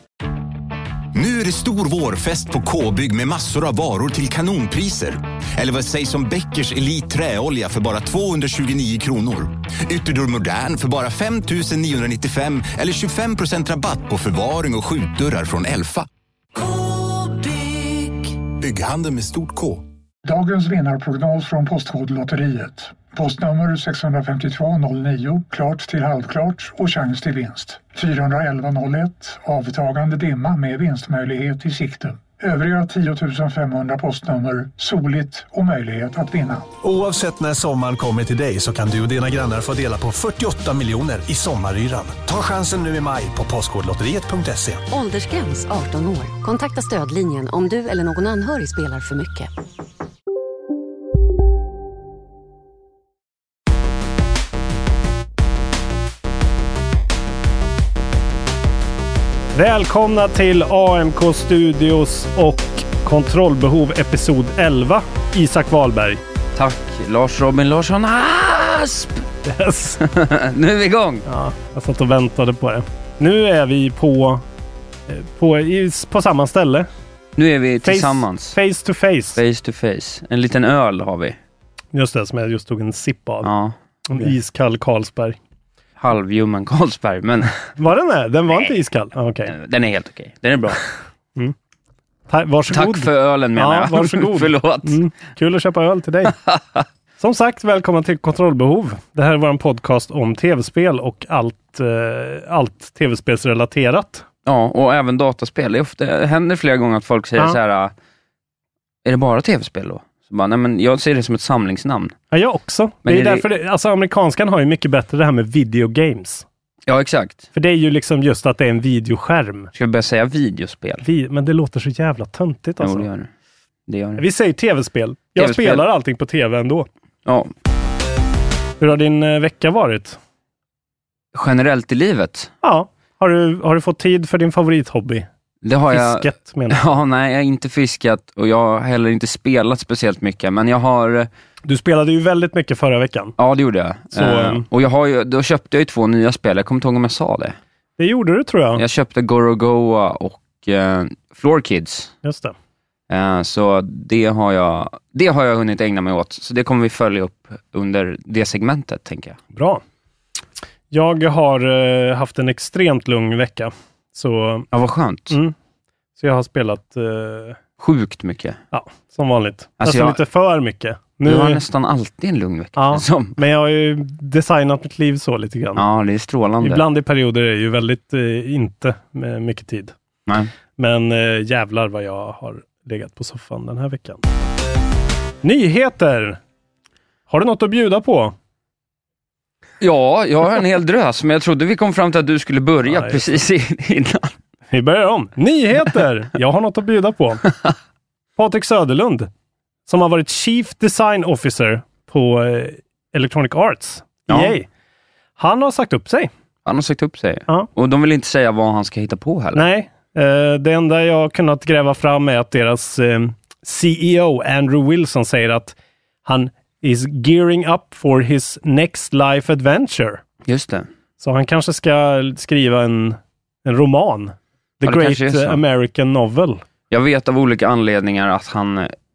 Nu är det stor vårfest på K-bygg med massor av varor till kanonpriser. Eller vad sägs om Bäckers Elite Träolja för bara 229 kronor? Ytterdörr Modern för bara 5 995 eller 25 rabatt på förvaring och skjutdörrar från Elfa. K-bygg. Bygghandeln med stort K. Dagens vinnarprognos från Postkodlotteriet. Postnummer 65209, klart till halvklart och chans till vinst. 41101, avtagande dimma med vinstmöjlighet i sikte. Övriga 10 500 postnummer, soligt och möjlighet att vinna. Oavsett när sommaren kommer till dig så kan du och dina grannar få dela på 48 miljoner i sommaryran. Ta chansen nu i maj på Postkodlotteriet.se. Åldersgräns 18 år. Kontakta stödlinjen om du eller någon anhörig spelar för mycket. Välkomna till AMK Studios och Kontrollbehov Episod 11. Isak Wahlberg. Tack Lars Robin Larsson Asp! Yes. Nu är vi igång! Ja, jag satt och väntade på det. Nu är vi på, eh, på, i- på samma ställe. Nu är vi Face- tillsammans. Face to face. Face to face. En liten öl har vi. Just det, som jag just tog en sipp av. Ja. En iskall Carlsberg. Halvljummen Carlsberg, men Eh, Var den det? Den var inte iskall? Ah, Okej. Mm. den är helt okej. Den är bra. Ta- Varsågod. Tack för ölen menar Ja, jag. varsågod. Förlåt. Mm, kul att köpa öl till dig. Som sagt, välkommen till Kontrollbehov. Det här är vår podcast om tv-spel och allt, eh, allt tv-spelsrelaterat. Ja, och även dataspel. Det, är ofta, det händer flera gånger att folk säger Ja. så här, "Ah, är det bara tv-spel då? Så bara, nej men jag ser det som ett samlingsnamn. Ja, jag också. Men det är, är det- därför det, alltså amerikanskan har ju mycket bättre det här med video games. Ja, exakt. För det är ju liksom just att det är en videoskärm. Ska vi börja säga videospel? Vi, men det låter så jävla töntigt Jo, alltså. det gör det. Det gör det. Vi säger tv-spel. Jag TV-spel. spelar allting på tv ändå. Ja, Hur har din eh, vecka varit? generellt i livet. Ja, har du, har du fått tid för din favorithobby? Det har jag... Fisket menar jag. Ja, nej, jag har inte fiskat och jag har heller inte spelat speciellt mycket, men jag har, eh, Du spelade ju väldigt mycket förra veckan. ja det gjorde jag. Så, Eh, ehm. och jag har ju, då köpte jag ju två nya spel, jag kommer inte ihåg om jag sa det. Det gjorde du tror jag. Jag köpte Gorogoa och eh, Floor Kids. Just det. Eh, så det har, jag, det har jag hunnit ägna mig åt, så det kommer vi följa upp under det segmentet, tänker jag. Bra. Jag har eh, haft en extremt lugn vecka. Så, Ja, vad skönt. mm, så jag har spelat eh, Sjukt mycket. Ja, som vanligt. Alltså, jag- lite för mycket. Du har Nu, nästan alltid en lugn vecka, Ja. känns som. men jag har ju designat mitt liv så lite grann. Ja, det är strålande. Ibland i perioder är det ju väldigt eh, inte med mycket tid. Nej. Men eh, jävlar vad jag har legat på soffan den här veckan. Nyheter! Har du något att bjuda på? Ja, jag har en hel drös, men jag trodde vi kom fram till att du skulle börja Ja, just precis innan. Vi börjar om. Nyheter! Jag har något att bjuda på. Patrik Söderlund, som har varit Chief Design Officer på eh, Electronic Arts, Ja. EA. Han har sagt upp sig. Han har sagt upp sig. Ja. Och de vill inte säga vad han ska hitta på heller. Nej, eh, det enda jag har kunnat gräva fram är att deras eh, CEO Andrew Wilson säger att han is gearing up for his next life adventure. Just det. Så han kanske ska skriva en, en roman. The Ja, det kanske är Great så. eh, American Novel. Jag vet av olika anledningar att han, eh,